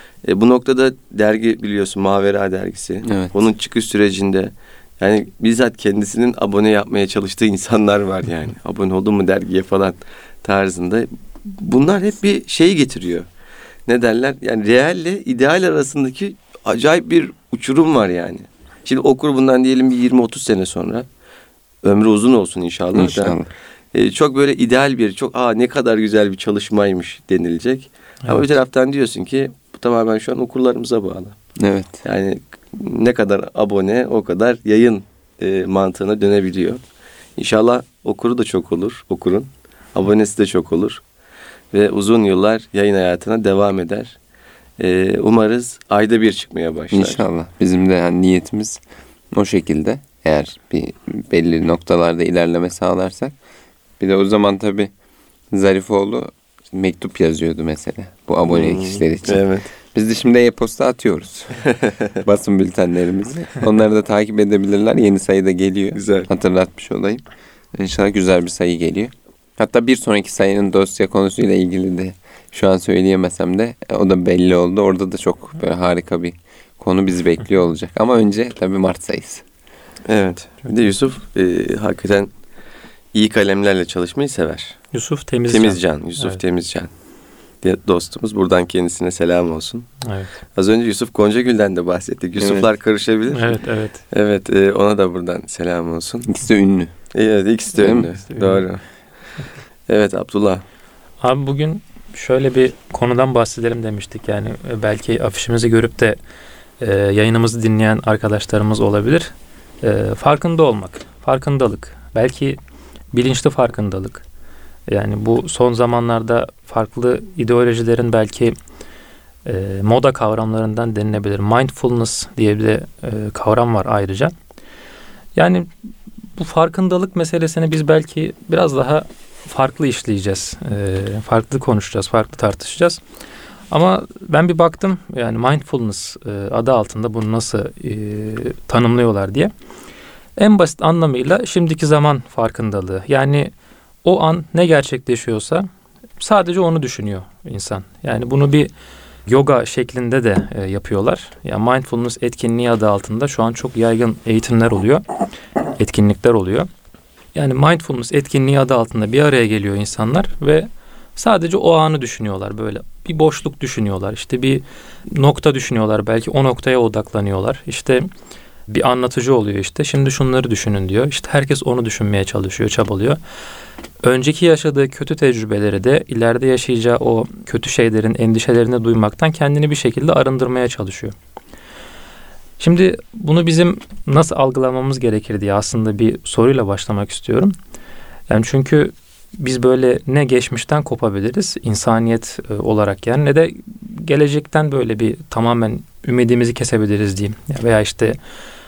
E, bu noktada dergi biliyorsun Mavera dergisi. Evet. Onun çıkış sürecinde yani bizzat kendisinin abone yapmaya çalıştığı insanlar var yani. abone oldun mu dergiye falan tarzında. Bunlar hep bir şeyi getiriyor. Ne derler? Yani reelle ideal arasındaki acayip bir uçurum var yani. Şimdi okur bundan diyelim bir 20-30 sene sonra. Ömrü uzun olsun inşallah. İnşallah. E, çok böyle ideal bir, çok aa ne kadar güzel bir çalışmaymış denilecek. Ama Evet. bir taraftan diyorsun ki tamamen şu an okurlarımıza bağlı. Evet. Yani ne kadar abone o kadar yayın e, mantığına dönebiliyor. İnşallah okuru da çok olur okurun. Abonesi de çok olur. Ve uzun yıllar yayın hayatına devam eder. E, umarız ayda bir çıkmaya başlar. İnşallah. Bizim de yani niyetimiz o şekilde. Eğer bir belli noktalarda ilerleme sağlarsak. Bir de o zaman tabii Zarifoğlu mektup yazıyordu mesela. Bu abone Hmm, kişiler için. Evet. Biz de şimdi e-posta atıyoruz. Basın bültenlerimizi. Onları da takip edebilirler. Yeni sayı da geliyor. Güzel. Hatırlatmış olayım. İnşallah güzel bir sayı geliyor. Hatta bir sonraki sayının dosya konusuyla ilgili de şu an söyleyemesem de e, o da belli oldu. Orada da çok böyle harika bir konu bizi bekliyor olacak. Ama önce tabii Mart sayısı. Evet. Bir de Yusuf e, hakikaten iyi kalemlerle çalışmayı sever. Yusuf Temizcan. Temizcan. Yusuf Evet. Temizcan. diye dostumuz. Buradan kendisine selam olsun. Evet. Az önce Yusuf Goncagül'den de bahsettik. Yusuflar karışabilir. Evet, evet. Evet, e, ona da buradan selam olsun. İkisi de ünlü. Evet, ikisi de ünlü. İkisi de ünlü. Doğru. Evet Abdullah. Abi bugün şöyle bir konudan bahsedelim demiştik. Yani e, belki afişimizi görüp de e, yayınımızı dinleyen arkadaşlarımız olabilir. E, farkında olmak, farkındalık. Belki bilinçli farkındalık. Yani bu son zamanlarda farklı ideolojilerin belki e, moda kavramlarından denilebilir. Mindfulness diye bir de e, kavram var ayrıca. Yani bu farkındalık meselesini biz belki biraz daha farklı işleyeceğiz. E, farklı konuşacağız, farklı tartışacağız. Ama ben bir baktım yani mindfulness e, adı altında bunu nasıl e, tanımlıyorlar diye. En basit anlamıyla şimdiki zaman farkındalığı. Yani o an ne gerçekleşiyorsa sadece onu düşünüyor insan. Yani bunu bir yoga şeklinde de e, yapıyorlar. Yani mindfulness etkinliği adı altında şu an çok yaygın eğitimler oluyor. Etkinlikler oluyor. Yani mindfulness etkinliği adı altında bir araya geliyor insanlar ve sadece o anı düşünüyorlar böyle. Bir boşluk düşünüyorlar. İşte bir nokta düşünüyorlar. Belki o noktaya odaklanıyorlar. İşte bir anlatıcı oluyor işte. Şimdi şunları düşünün diyor. İşte herkes onu düşünmeye çalışıyor, çabalıyor. Önceki yaşadığı kötü tecrübeleri de ileride yaşayacağı o kötü şeylerin endişelerini duymaktan kendini bir şekilde arındırmaya çalışıyor. Şimdi bunu bizim nasıl algılamamız gerekir diye aslında bir soruyla başlamak istiyorum. Yani çünkü biz böyle ne geçmişten kopabiliriz insaniyet e, olarak yani ne de gelecekten böyle bir tamamen ümidimizi kesebiliriz diyeyim. Ya Veya işte